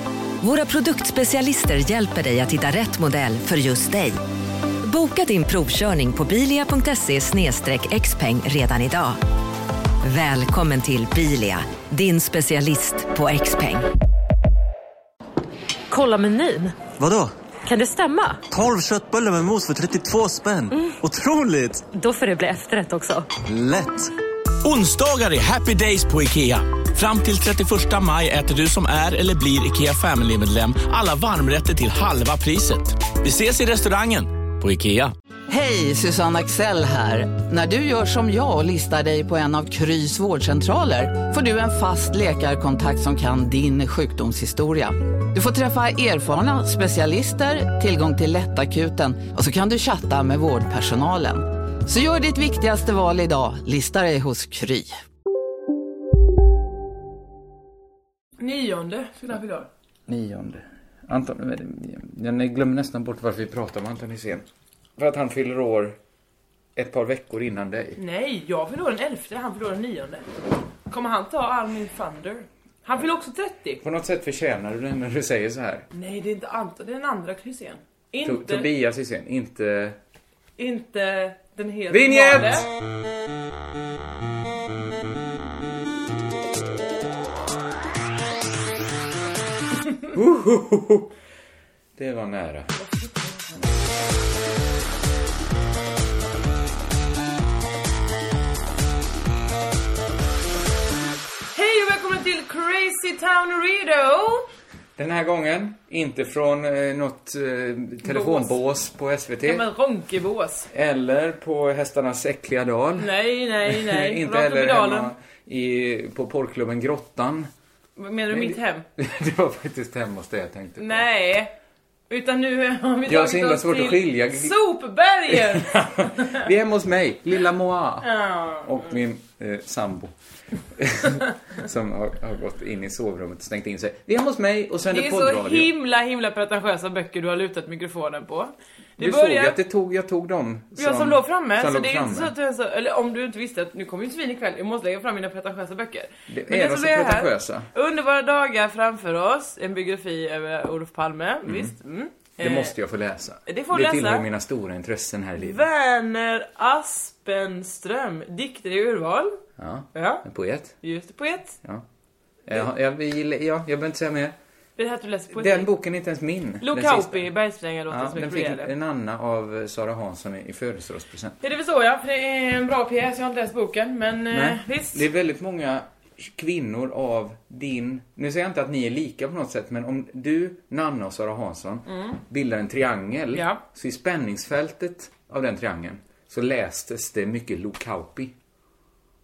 Våra produktspecialister hjälper dig att hitta rätt modell för just dig. Boka din provkörning på bilia.se xpeng redan idag. Välkommen till Bilia, din specialist på XPeng. Kolla menyn. Vadå? Kan det stämma? 12 köttbullar med mos för 32 spänn. Otroligt! Då får det bli efterrätt också. Lätt! Onsdagar är happy days på IKEA. Fram till 31 maj äter du som är eller blir IKEA Family-medlem alla varmrätter till halva priset. Vi ses i restaurangen på IKEA. Hej, Susanne Axel här. När du gör som jag och listar dig på en av Krys vårdcentraler får du en fast läkarkontakt som kan din sjukdomshistoria. Du får träffa erfarna specialister, tillgång till lättakuten och så kan du chatta med vårdpersonalen. Så gör ditt viktigaste val idag, listar dig hos Kry. Nionde fyller vi då. Nionde. Anton, jag glömmer nästan bort varför vi pratar om Anton Hysén. För att han fyller år ett par veckor innan dig. Nej, jag fyller år den elfte, han fyller år den nionde. Kommer han ta all min thunder? Han fyller också 30. På något sätt förtjänar du det när du säger så här. Nej, det är inte Anton, det är den andra Krysén. To- Inte, Tobias Hysén, inte... inte den helt Vinjett! normale. Det var nära. Hej och välkomna till Crazy Town Redo! Den här gången, inte från eh, något eh, telefonbås på SVT. Ja men ronkebås. Eller på Hästarnas äckliga dal. Nej, nej, nej. inte Rakt upp i heller dalen. hemma i, på porrklubben Grottan. Vad Menar du Nej, mitt det- hem? det var faktiskt hemma hos dig jag tänkte på. Nej. Utan nu har vi Jag har så tagit himla oss svårt att till skilja. Sopberget! Vi är hemma hos mig, lilla Moa. Ja. Och min eh, sambo. som har, har gått in i sovrummet och stängt in sig. Vi är hemma hos mig och Det sänder är så poddradio. himla himla pretentiösa böcker du har lutat mikrofonen på. Det Du såg ju att det tog, jag tog dem jag som låg framme, som så låg det är framme. inte så att du ens, eller om du inte visste att nu kommer ju svin ikväll, jag måste lägga fram mina pretentiösa böcker. Det Men är som de så är här, pretentiösa. Underbara dagar framför oss, en biografi över Olof Palme, visst. Mm. Det måste jag få läsa. det får du det läsa. tillhör mina stora intressen här i livet. Verner Aspenström, dikter i urval. Ja, Ja, en poet. just det, poet. Ja. Jag, jag, vill- ja, jag behöver inte säga mer. Det är här att du läser poesi. Den boken är inte ens min. Lo den Kauppi, sista. Bergsprängarlåten Ja, som är den fick kurerar. en Anna av eh, Sara Hansson i i födelsedagspresent. Ja, det förstår jag, för det är en bra pjäs, jag har inte läst boken, men eh, Nej, visst. det är väldigt många kvinnor av din... Nu säger jag inte att ni är lika på något sätt, men om du, Nanna och Sara Hansson bildar en triangel, Mm. Ja. så i spänningsfältet av den triangeln så lästes det mycket Lo Kauppi.